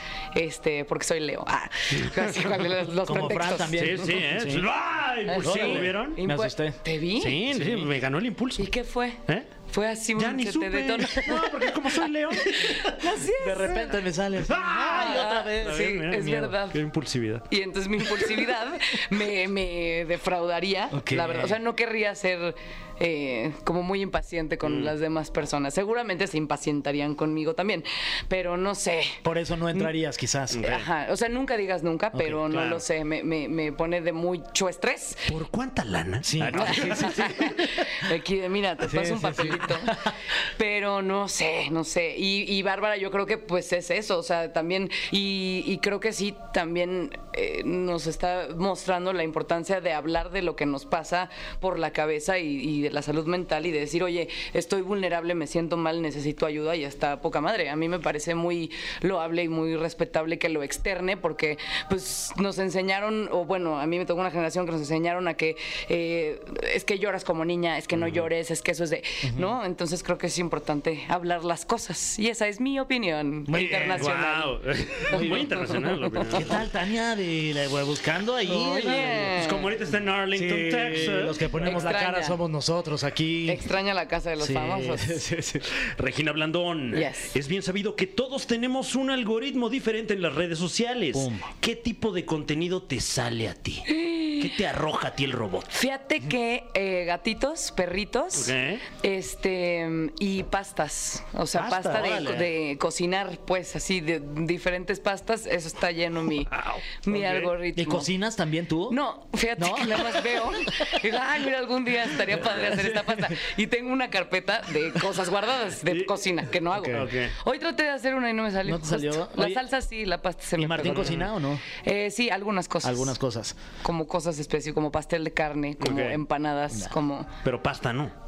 este, porque soy Leo. Ah, así, ¿cuál de los, los Como Fran pretextos? también. Sí, sí, ¿eh? Sí. ¡Ay! Ah, Pues sí, órale. ¿lo vieron? Me asusté. ¿Te vi? Sí, sí, me ganó el impulso. ¿Y qué fue? ¿Eh? Fue así un Ya ni se te supe. detonó. No, porque como soy león. Así es. De repente me sales. Ah. ¡Ay, otra vez! Sí, es verdad. Qué impulsividad. Y entonces mi impulsividad me, me defraudaría, Ok. la verdad. O sea, no querría ser eh, como muy impaciente con Mm. las demás personas. Seguramente se impacientarían conmigo también, pero no sé. Por eso no entrarías, quizás. Ajá. O sea, nunca digas nunca, pero no Eh. claro. lo sé. Me, me- me pone de mucho estrés. ¿Por cuánta lana? Sí. Ah, no. Aquí de, mira, te Sí, paso un sí, sí. papelito. Pero no sé, no sé. Y, y Bárbara, yo creo que pues es eso, o sea, también, y, y creo que sí, también eh, nos está mostrando la importancia de hablar de lo que nos pasa por la cabeza y, y de la salud mental y de decir, oye, estoy vulnerable, me siento mal, necesito ayuda y está poca madre. A mí me parece muy loable y muy respetable que lo externe porque pues nos enseñaron, o bueno, a mí me tocó una generación que nos enseñaron a que eh, es que lloras como niña, es que no llores, es que eso es de, ¿no? Entonces creo que es importante hablar las cosas y esa es mi opinión Muy bien, internacional. guau. Muy internacional la opinión. ¿Qué tal, Tania? De, la- buscando ahí. Oye. Pues como ahorita está en Sí, Arlington, Texas. los que ponemos la Extraña. cara somos nosotros aquí. Extraña la casa de los Sí. famosos. Sí, sí. Regina Blandón, Yes. es bien sabido que todos tenemos un algoritmo diferente en las redes sociales. Pum. ¿Qué tipo de contenido te sale a ti? ¿Qué te arroja a ti el robot? Fíjate que eh, gatitos, perritos, Ok. este y pastas, o sea, Pasta, pasta, de, órale. de cocinar, pues así de diferentes pastas, eso está lleno mi mi ok. algoritmo. ¿Y cocinas también tú? No, fíjate ¿No? que nada más veo. y digo, Ay, mira, algún día estaría padre hacer esta pasta. Y tengo una carpeta de cosas guardadas de cocina que no hago. Ok. Ok. Hoy traté de hacer una y no me salió. ¿No te salió? justo. La Oye, salsa sí, la pasta se me ¿Y Martín pegó. cocina o no? Eh, sí, algunas cosas. Algunas cosas. Como cosas específicas, como pastel de carne, como Ok. empanadas, como... Pero pasta no.